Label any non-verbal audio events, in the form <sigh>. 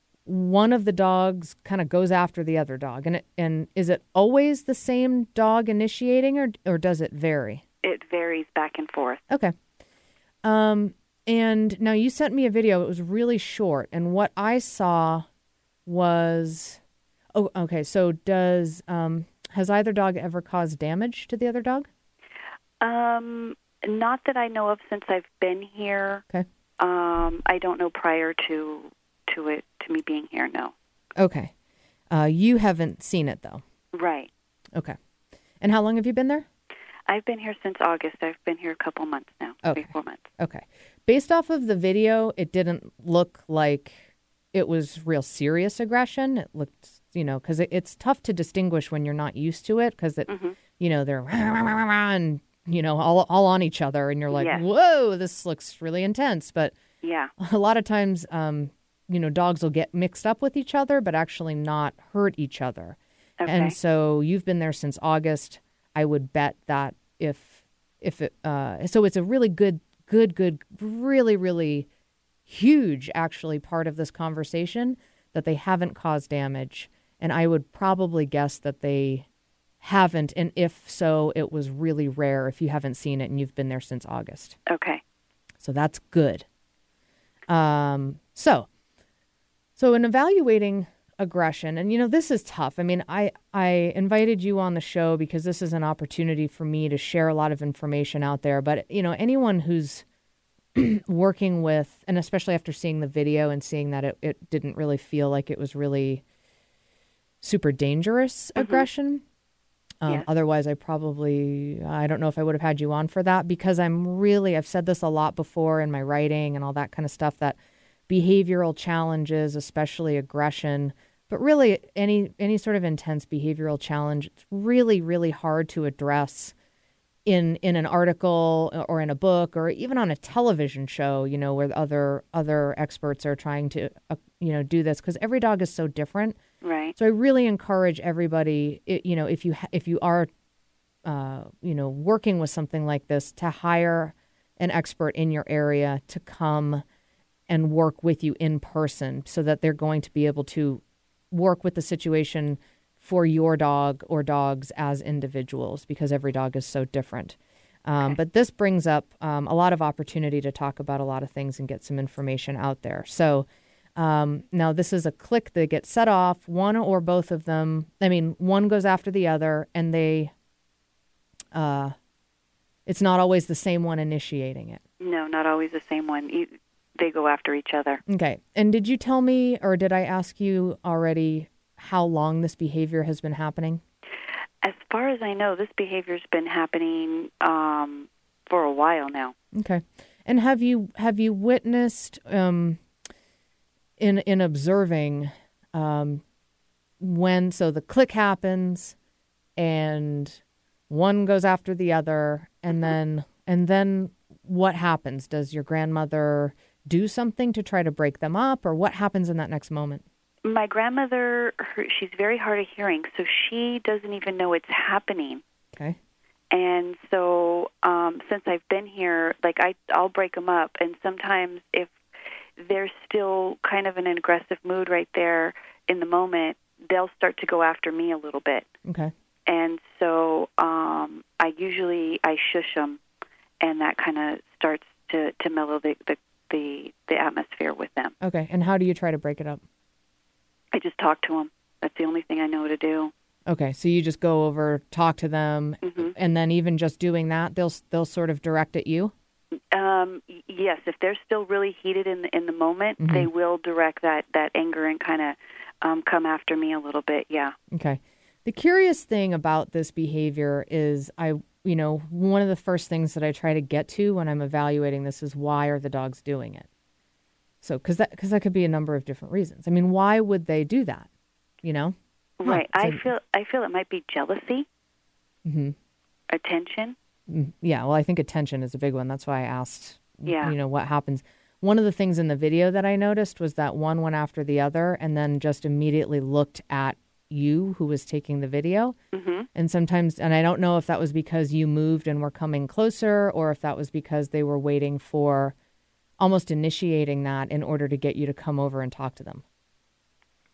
one of the dogs kind of goes after the other dog. And it, and is it always the same dog initiating or or does it vary? It varies back and forth. okay. Um and now you sent me a video. It was really short. And what i saw was oh okay. So does um has either dog ever caused damage to the other dog Um, not that I know of since I've been here. Okay. Um, I don't know prior to to it to me being here. No. okay uh you haven't seen it though Right. okay and how long have you been there I've been here since August. I've been here a couple months now. Okay. Three, four months. Okay. Based off of the video, it didn't look like it was real serious aggression. It looked, you know, because it, it's tough to distinguish when you're not used to it because it, you know, they're and, you know, all, all on each other and you're like, Yes. whoa, this looks really intense. But Yeah. <laughs> a lot of times, um, you know, dogs will get mixed up with each other, but actually not hurt each other. Okay. And so you've been there since August. I would bet that if if it uh, so it's a really good good good really really huge actually part of this conversation that they haven't caused damage and I would probably guess that they haven't and if so it was really rare if you haven't seen it and you've been there since August. okay. So that's good. Um, so, so in evaluating aggression, and you know this is tough. I mean, I I invited you on the show because this is an opportunity for me to share a lot of information out there. But you know, anyone who's <clears throat> working with, and especially after seeing the video and seeing that it, it didn't really feel like it was really super dangerous aggression. Um, Yeah. Otherwise, I probably, I don't know if I would have had you on for that because I'm really, I've said this a lot before in my writing and all that kind of stuff that behavioral challenges, especially aggression, but really any any sort of intense behavioral challenge, it's really, really hard to address in in an article or in a book or even on a television show you know where other other experts are trying to uh, you know do this because every dog is so different Right. so I really encourage everybody, you know, if you ha- if you are uh, you know, working with something like this, to hire an expert in your area to come and work with you in person so that they're going to be able to work with the situation for your dog or dogs as individuals because every dog is so different. Um, But this brings up um, a lot of opportunity to talk about a lot of things and get some information out there. So um, now this is a click that gets set off, one or both of them. I mean, one goes after the other, and they. Uh, it's not always the same one initiating it. No, not always the same one. They go after each other. Okay. And did you tell me, or did I ask you already, how long this behavior has been happening? As far as I know, this behavior's been happening um, for a while now. Okay. And have you have you witnessed um, in in observing um, when so the click happens and one goes after the other and then and then what happens? Does your grandmother do something to try to break them up or what happens in that next moment? My grandmother, her, she's very hard of hearing, so she doesn't even know it's happening. Okay. And so, um, since I've been here, like I, I'll break them up, and sometimes if they're still kind of in an aggressive mood right there in the moment, they'll start to go after me a little bit. Okay. And so, um, I usually I shush them, and that kind of starts to to mellow the, the the the atmosphere with them. Okay. And how do you try to break it up? I just talk to them. That's the only thing I know to do. Okay, so you just go over, talk to them, Mhm. and then even just doing that, they'll they'll sort of direct at you. Um, yes, if they're still really heated in the in the moment, Mhm. they will direct that that anger and kind of um, come after me a little bit. Yeah. Okay. The curious thing about this behavior is I you know, one of the first things that I try to get to when I'm evaluating this is why are the dogs doing it? So cuz that cuz that could be a number of different reasons. I mean, why would they do that? You know? Huh, Right. I feel I feel it might be jealousy, Mhm. attention. Yeah, well, I think attention is a big one. That's why I asked, Yeah. you know, what happens. One of the things in the video that I noticed was that one went after the other and then just immediately looked at you who was taking the video. Mhm. And sometimes, and I don't know if that was because you moved and were coming closer or if that was because they were waiting for almost initiating that in order to get you to come over and talk to them.